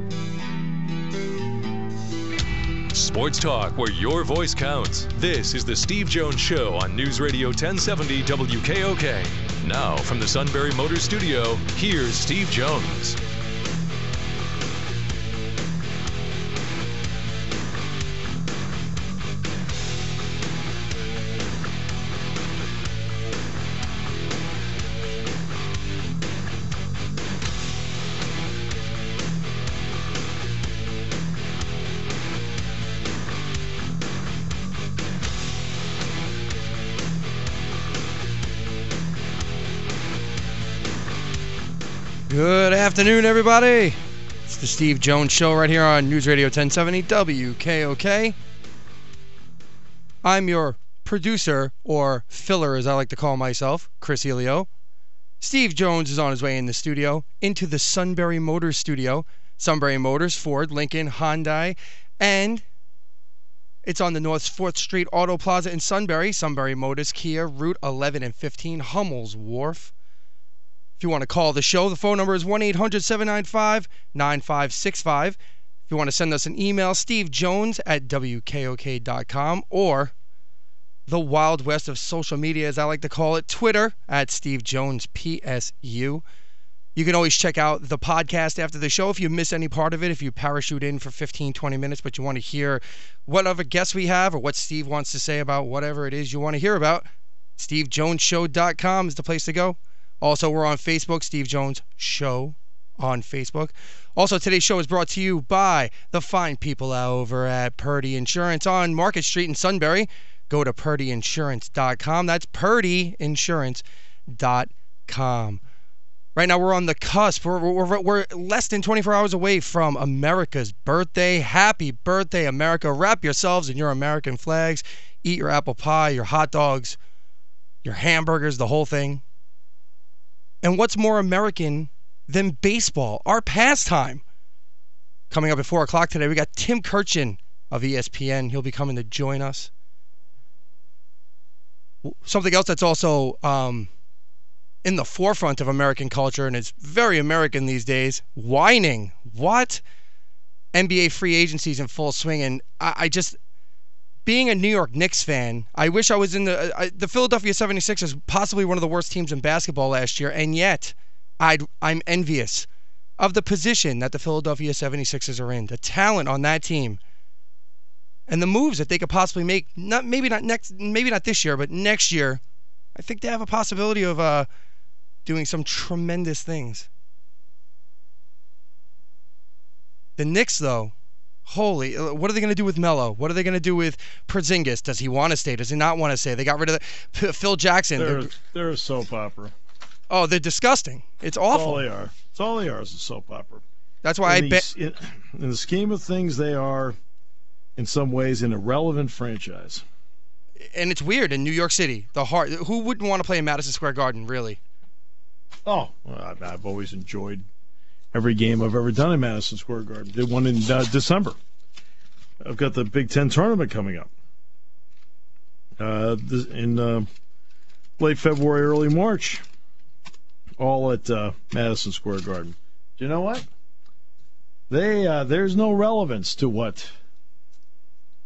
Sports talk where your voice counts. This is the Steve Jones Show on News Radio 1070 WKOK. Now, from the Sunbury Motor Studio, here's Steve Jones. Good afternoon, everybody. It's the Steve Jones Show right here on News Radio 1070 WKOK. I'm your producer, or filler as I like to call myself, Chris Elio. Steve Jones is on his way in the studio, into the Sunbury Motors studio. Sunbury Motors, Ford, Lincoln, Hyundai, and it's on the North 4th Street Auto Plaza in Sunbury. Sunbury Motors, Kia, Route 11 and 15, Hummel's Wharf. If you want to call the show, the phone number is 1 800 795 9565. If you want to send us an email, stevejones at wkok.com or the Wild West of social media, as I like to call it, Twitter at Steve Jones PSU. You can always check out the podcast after the show if you miss any part of it, if you parachute in for 15, 20 minutes, but you want to hear what other guests we have or what Steve wants to say about whatever it is you want to hear about. SteveJonesShow.com is the place to go. Also, we're on Facebook, Steve Jones Show on Facebook. Also, today's show is brought to you by the fine people over at Purdy Insurance on Market Street in Sunbury. Go to purdyinsurance.com. That's purdyinsurance.com. Right now, we're on the cusp. We're, we're, we're less than 24 hours away from America's birthday. Happy birthday, America. Wrap yourselves in your American flags. Eat your apple pie, your hot dogs, your hamburgers, the whole thing. And what's more American than baseball, our pastime? Coming up at 4 o'clock today, we got Tim Kurkjian of ESPN. He'll be coming to join us. Something else that's also um, in the forefront of American culture, and it's very American these days whining. What? NBA free agencies in full swing. And I, I just, being a New York Knicks fan, I wish I was in the uh, the Philadelphia 76ers, possibly one of the worst teams in basketball last year, and yet I'd, I'm envious of the position that the Philadelphia 76ers are in, the talent on that team, and the moves that they could possibly make. Not maybe not next, maybe not this year, but next year, I think they have a possibility of uh, doing some tremendous things. The Knicks, though, holy, uh, what are they going to do with Melo? What are they going to do with Porzingis? Does he want to stay? Does he not want to stay? They got rid of the, Phil Jackson. They're, they're a soap opera. Oh, they're disgusting. It's awful. That's all they are. It's all they are is a soap opera. That's why in I bet. In, in the scheme of things, they are, in some ways, an irrelevant franchise. And it's weird in New York City. The heart. Who wouldn't want to play in Madison Square Garden, really? Oh, well, I've always enjoyed every game I've ever done in Madison Square Garden. Did one in uh, December. I've got the Big Ten tournament coming up uh, in uh, late February, early March, all at uh, Madison Square Garden. Do you know what? They uh, there's no relevance to what.